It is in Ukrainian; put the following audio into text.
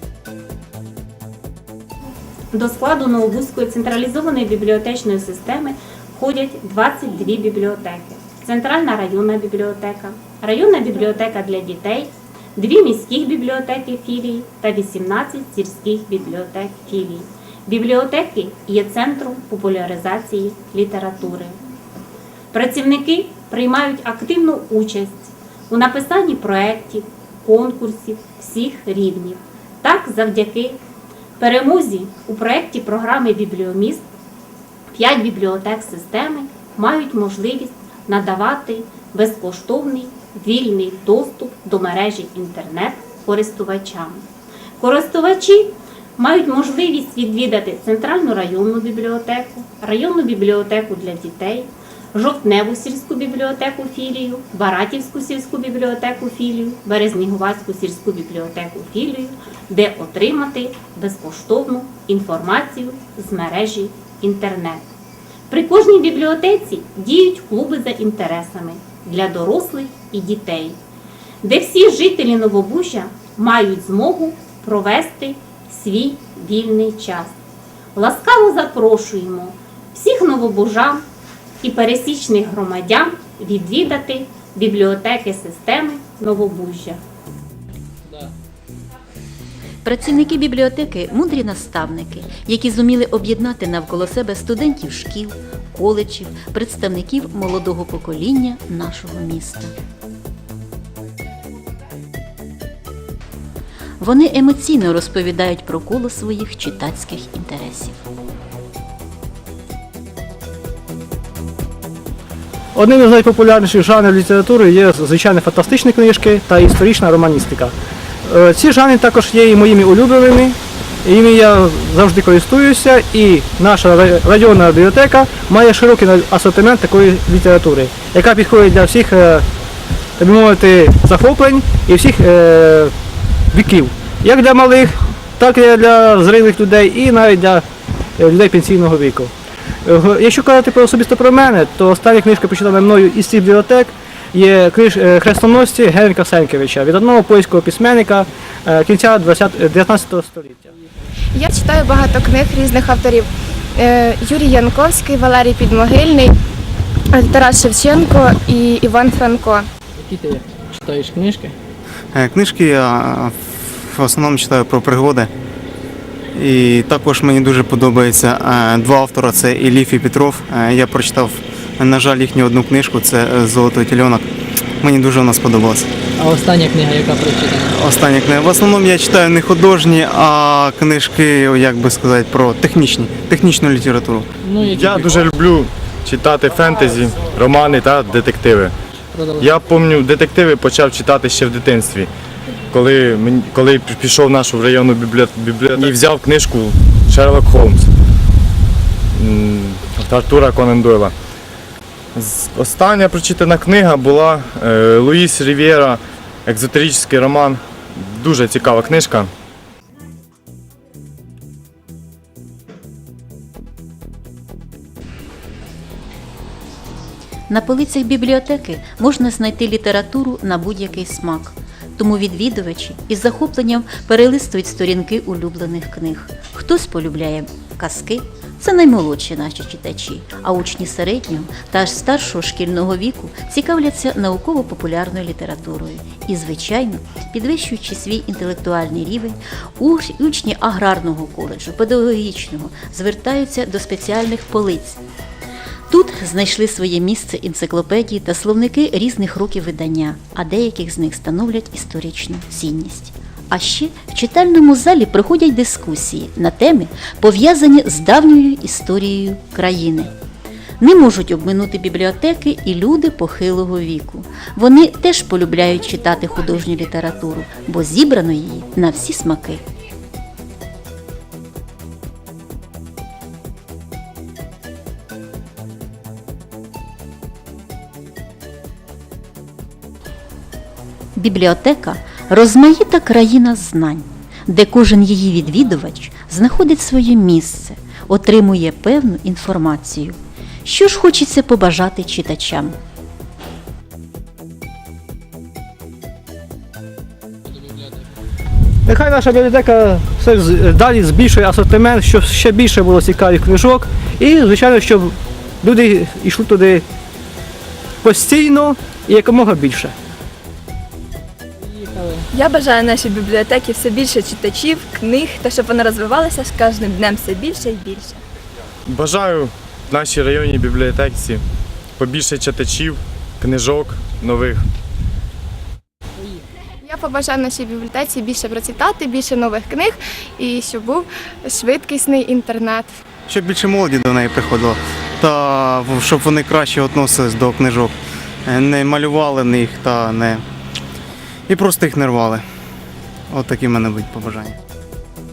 До складу Новобузької централізованої бібліотечної системи входять 22 бібліотеки. Центральна районна бібліотека, районна бібліотека для дітей, дві міських бібліотеки філії та 18 сільських бібліотек філій. Бібліотеки є центром популяризації літератури. Працівники приймають активну участь у написанні проєктів, конкурсів всіх рівнів. Так, завдяки перемозі у проєкті програми Бібліоміст 5 бібліотек системи мають можливість надавати безкоштовний вільний доступ до мережі інтернет користувачам. Користувачі мають можливість відвідати Центральну районну бібліотеку, районну бібліотеку для дітей, Жовтневу сільську бібліотеку філію, Баратівську сільську бібліотеку філію, Березнігувацьку сільську бібліотеку філію, де отримати безкоштовну інформацію з мережі інтернет. При кожній бібліотеці діють клуби за інтересами для дорослих і дітей, де всі жителі Новобужжя мають змогу провести свій вільний час. Ласкаво запрошуємо всіх новобужан і пересічних громадян відвідати бібліотеки системи Новобужжя. Працівники бібліотеки мудрі наставники, які зуміли об'єднати навколо себе студентів шкіл, коледжів, представників молодого покоління нашого міста. Вони емоційно розповідають про коло своїх читацьких інтересів. Одним із найпопулярніших жанрів літератури є звичайно фантастичні книжки та історична романістика. Е, Ці жанри також є і моїми улюбленими, і ними я завжди користуюся, і наша районна бібліотека має широкий асортимент такої літератури, яка підходить для всіх, е, так мовити, захоплень і всіх е, віків. Як для малих, так і для зрілих людей, і навіть для людей пенсійного віку. Е, Якщо казати про особисто про мене, то остання книжка прочитана мною із цих бібліотек є е, хрестоносці Генрика Сенкевича від одного польського письменника е, кінця 19 століття. Я читаю багато книг різних авторів. Юрій Янковський, Валерій Підмогильний, Тарас Шевченко і Іван Франко. Які ти читаєш книжки? Книжки я в основному читаю про пригоди. І також мені дуже подобається е, два автора це Іліф і Петров. Е, Я прочитав, на жаль, їхню одну книжку, це Золотий тільонок. Мені дуже вона сподобалася. А остання книга, яка прочитана? Остання книга. В основному я читаю не художні, а книжки, як би сказати, про технічні, технічну літературу. Ну, які Я дуже люблю читати фентезі, романи та детективи. Я пам'ятаю, детективи почав читати ще в дитинстві. Коли, коли пішов в нашу районну бібліотеку і взяв книжку Шерлок Холмс Артура Конан Дойла. Остання прочитана книга була е, Луїс Рівєра, екзотеричний роман. Дуже цікава книжка. На полицях бібліотеки можна знайти літературу на будь-який смак. Тому відвідувачі із захопленням перелистують сторінки улюблених книг. Хтось полюбляє казки, це наймолодші наші читачі, а учні середнього та аж старшого шкільного віку цікавляться науково-популярною літературою і, звичайно, підвищуючи свій інтелектуальний рівень, учні аграрного коледжу, педагогічного звертаються до спеціальних полиць. Тут знайшли своє місце енциклопедії та словники різних років видання, а деяких з них становлять історичну цінність. А ще в читальному залі проходять дискусії на теми, пов'язані з давньою історією країни. Не можуть обминути бібліотеки і люди похилого віку. Вони теж полюбляють читати художню літературу, бо зібрано її на всі смаки. Бібліотека розмаїта країна знань, де кожен її відвідувач знаходить своє місце, отримує певну інформацію. Що ж хочеться побажати читачам? Нехай наша бібліотека все далі збільшує асортимент, щоб ще більше було цікавих книжок. І, звичайно, щоб люди йшли туди постійно і якомога більше. Я бажаю нашій бібліотеці все більше читачів, книг та щоб вона розвивалася з кожним днем все більше і більше. Бажаю нашій районній бібліотеці побільше читачів, книжок нових. Я побажаю нашій бібліотеці більше процвітати, більше нових книг і щоб був швидкісний інтернет. Щоб більше молоді до неї приходило, та щоб вони краще відносились до книжок, Е, не малювали в них та не. І просто їх не рвали. От такі в мене будуть побажання.